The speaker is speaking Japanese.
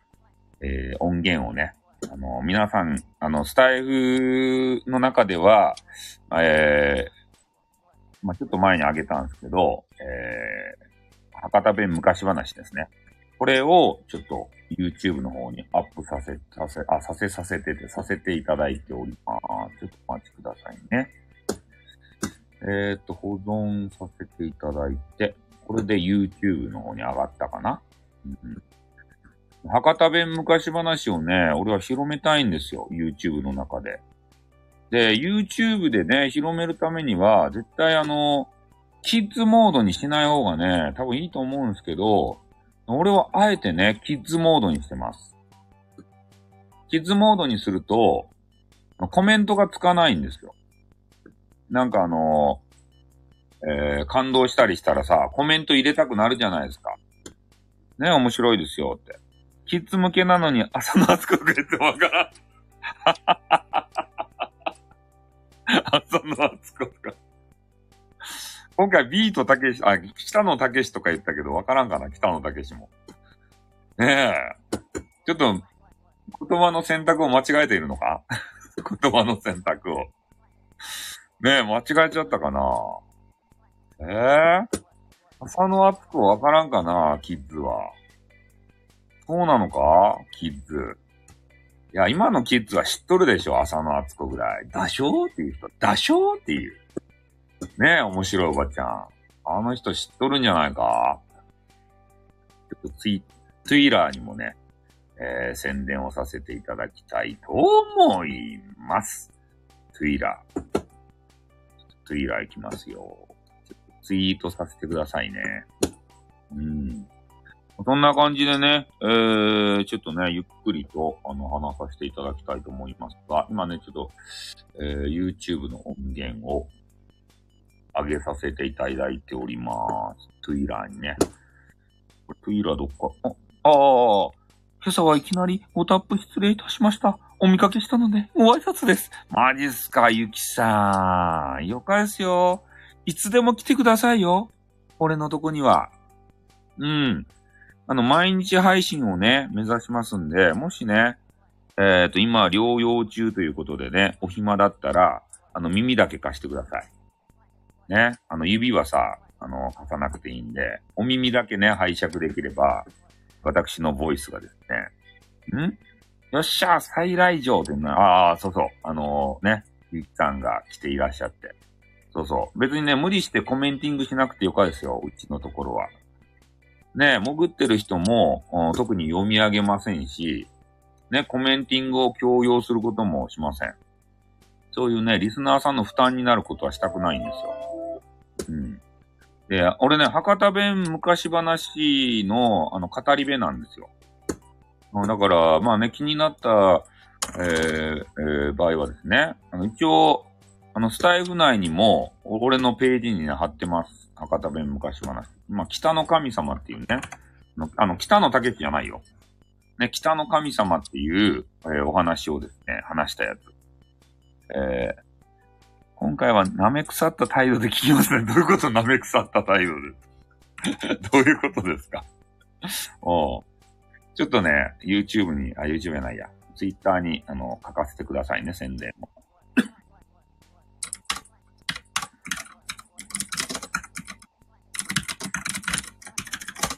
えー、音源をね、あの、皆さん、あの、スタイフの中では、えー、まあ、ちょっと前にあげたんですけど、えー、博多弁昔話ですね。これをちょっと YouTube の方にアップさせ、させ、あ、させさせてて、させていただいております。ちょっとお待ちくださいね。えっ、と、保存させていただいて、これで YouTube の方に上がったかな？うん博多弁昔話をね、俺は広めたいんですよ。YouTube の中で。で、YouTube でね、広めるためには、絶対あの、キッズモードにしない方がね、多分いいと思うんですけど、俺はあえてね、キッズモードにしてます。キッズモードにすると、コメントがつかないんですよ。なんかあのえー、感動したりしたらさ、コメント入れたくなるじゃないですか。ね、面白いですよって。キッズ向けなのに朝の暑くくれてわからん。朝の暑くか。今回ビートたけし、あ、北野たけしとか言ったけど、わからんかな北野たけしも。ねえ。ちょっと、言葉の選択を間違えているのか？言葉の選択を。ねえ、間違えちゃったかな？ええー、朝の暑くわからんかなキッズは。そうなのか？キッズ。いや、今のキッズは知っとるでしょ朝の暑くぐらい。だしょっていう人。だしょっていう。ねえ、面白いおばちゃん。あの人知っとるんじゃないか？ちょっとツイ、ツイラーにもね、えー、宣伝をさせていただきたいと思います。ツイラー。ツイラー行きますよ。ツイートさせてくださいね。うん。そんな感じでね、えー、ちょっとね、ゆっくりと、あの、話させていただきたいと思いますが、今ね、ちょっと、えー、YouTube の音源を上げさせていただいております。トゥイラーにね。トゥイラーどっか、あ、ああ、今朝はいきなりごタップ失礼いたしました。お見かけしたので、ご挨拶です。マジっすか、ゆきさん。よかですよ。いつでも来てくださいよ。俺のとこには。うん。あの、毎日配信をね、目指しますんで、もしね、えっ、ー、と、今、療養中ということでね、お暇だったら、あの、耳だけ貸してください。ね。あの、指はさ、あの、貸さなくていいんで、お耳だけね、拝借できれば、私のボイスがですね、ん？よっしゃ、再来場ってな、ああ、そうそう。あのー、ね、ゆきさんが来ていらっしゃって。そうそう。別にね、無理してコメンティングしなくてよかですよ、うちのところは。ね、潜ってる人も、特に読み上げませんし、ね、コメンティングを強要することもしません。そういうね、リスナーさんの負担になることはしたくないんですよ。で、俺ね、博多弁昔話の、あの、語り部なんですよ。だから、まあね、気になった、えーえー、場合はですね、あの、一応、あの、スタイフ内にも、俺のページにね、貼ってます。博多弁昔話。まあ、北の神様っていうね、あの、北の竹じゃないよ。ね、北の神様っていう、えー、お話をですね、話したやつ。えー、今回は舐め腐った態度で聞きますね。どういうこと舐め腐った態度で？どういうことですか？おちょっとね、YouTube に、あ、YouTube じゃないや。Twitter に、あの、書かせてくださいね、宣伝も。